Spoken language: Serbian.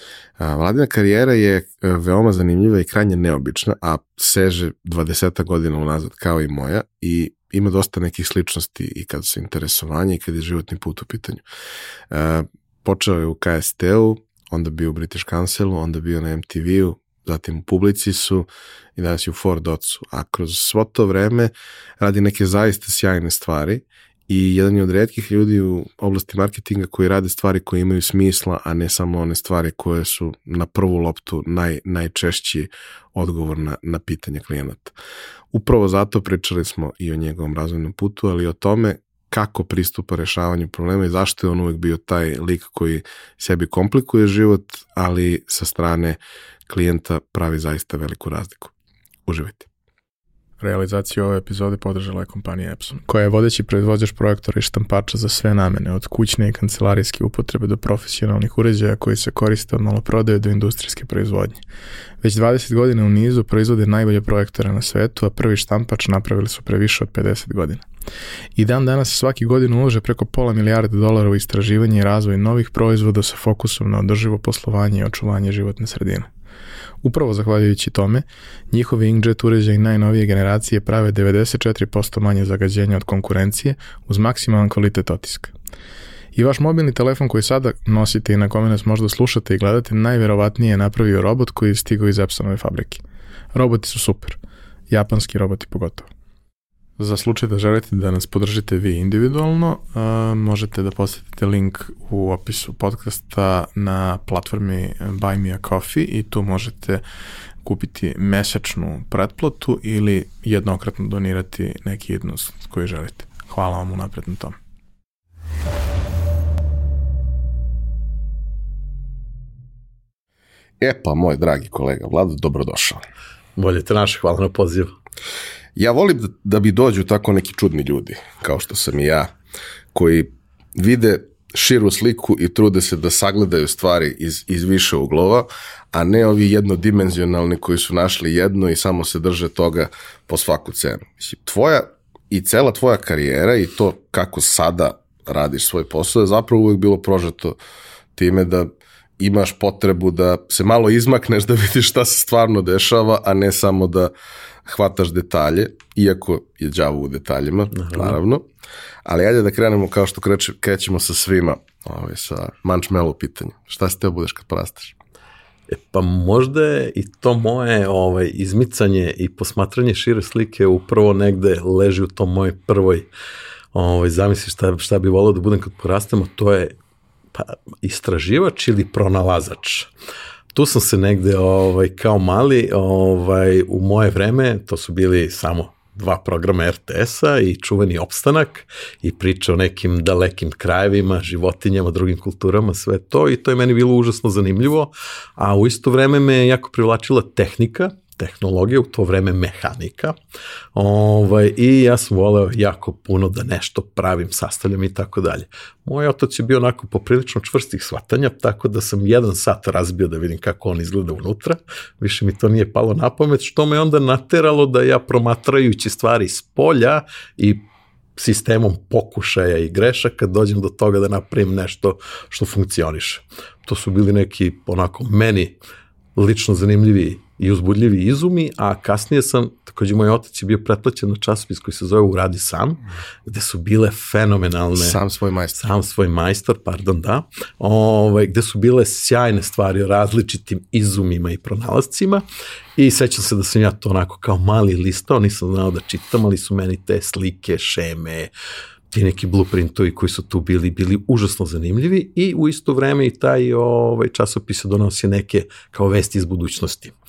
Vladina karijera je e, veoma zanimljiva i krajnje neobična, a seže 20 godina unazad kao i moja i ima dosta nekih sličnosti i kad su interesovanje i kad je životni put u pitanju. Počeo je u KST-u, onda bio u British Councilu, onda bio na MTV-u, zatim u Publicisu i danas je u Ford Ocu. A kroz svo to vreme radi neke zaista sjajne stvari i jedan je od redkih ljudi u oblasti marketinga koji rade stvari koje imaju smisla, a ne samo one stvari koje su na prvu loptu naj, najčešći odgovor na, na pitanje klijenata. Upravo zato pričali smo i o njegovom razvojnom putu, ali i o tome kako pristupa rešavanju problema i zašto je on uvek bio taj lik koji sebi komplikuje život, ali sa strane klijenta pravi zaista veliku razliku. Uživajte. Realizaciju ove epizode podržala je kompanija Epson, koja je vodeći proizvođač projektora i štampača za sve namene, od kućne i kancelarijske upotrebe do profesionalnih uređaja koji se koriste od maloprodaje do industrijske proizvodnje. Već 20 godina u nizu proizvode najbolje projektore na svetu, a prvi štampač napravili su pre više od 50 godina. I dan danas svaki godin ulože preko pola milijarde dolara u istraživanje i razvoj novih proizvoda sa fokusom na održivo poslovanje i očuvanje životne sredine. Upravo zahvaljujući tome, njihovi inkjet uređaji najnovije generacije prave 94% manje zagađenja od konkurencije uz maksimalan kvalitet otiska. I vaš mobilni telefon koji sada nosite i na kome nas možda slušate i gledate, najverovatnije je napravio robot koji je stigao iz Epsonove fabrike. Roboti su super. Japanski roboti pogotovo. Za slučaj da želite da nas podržite vi individualno, uh, možete da posetite link u opisu podcasta na platformi Buy Me a Coffee i tu možete kupiti mesečnu pretplatu ili jednokratno donirati neki jednost koji želite. Hvala vam unapred na tome. E pa, moj dragi kolega Vlado, dobrodošao. Bolje te naše, hvala na pozivu. Ja volim da, da bi dođu tako neki čudni ljudi, kao što sam i ja, koji vide širu sliku i trude se da sagledaju stvari iz, iz više uglova, a ne ovi jednodimenzionalni koji su našli jedno i samo se drže toga po svaku cenu. Tvoja i cela tvoja karijera i to kako sada radiš svoj posao je zapravo uvijek bilo prožeto time da imaš potrebu da se malo izmakneš da vidiš šta se stvarno dešava, a ne samo da hvataš detalje, iako je đavo u detaljima, naravno. naravno. Ali ajde da krenemo kao što kreće, krećemo sa svima, ovaj, sa mančmelo pitanja. Šta si teo budeš kad porasteš? E, pa možda je i to moje ovaj, izmicanje i posmatranje šire slike upravo negde leži u tom moje prvoj ovaj, zamisli šta, šta bi volao da budem kad porastemo, to je pa, istraživač ili pronalazač. Tu sam se negde ovaj, kao mali, ovaj, u moje vreme, to su bili samo dva programa RTS-a i čuveni opstanak i priča o nekim dalekim krajevima, životinjama, drugim kulturama, sve to i to je meni bilo užasno zanimljivo, a u isto vreme me jako privlačila tehnika, tehnologija, u to vreme mehanika. Ovaj, I ja sam voleo jako puno da nešto pravim, sastavljam i tako dalje. Moj otac je bio onako poprilično čvrstih shvatanja, tako da sam jedan sat razbio da vidim kako on izgleda unutra. Više mi to nije palo na pamet, što me onda nateralo da ja promatrajući stvari s polja i sistemom pokušaja i grešaka dođem do toga da napravim nešto što funkcioniše. To su bili neki onako meni lično zanimljivi i uzbudljivi izumi, a kasnije sam, takođe moj otac je bio pretplaćen na časopis koji se zove Uradi sam, gde su bile fenomenalne... Sam svoj majstor. Sam svoj majstor, pardon, da. Ovaj, gde su bile sjajne stvari o različitim izumima i pronalascima i sećam se da sam ja to onako kao mali listao, nisam znao da čitam, ali su meni te slike, šeme, uh, ti neki blueprintovi koji su tu bili, bili užasno zanimljivi i u isto vreme i taj ovaj, časopis donosi neke kao vesti iz budućnosti.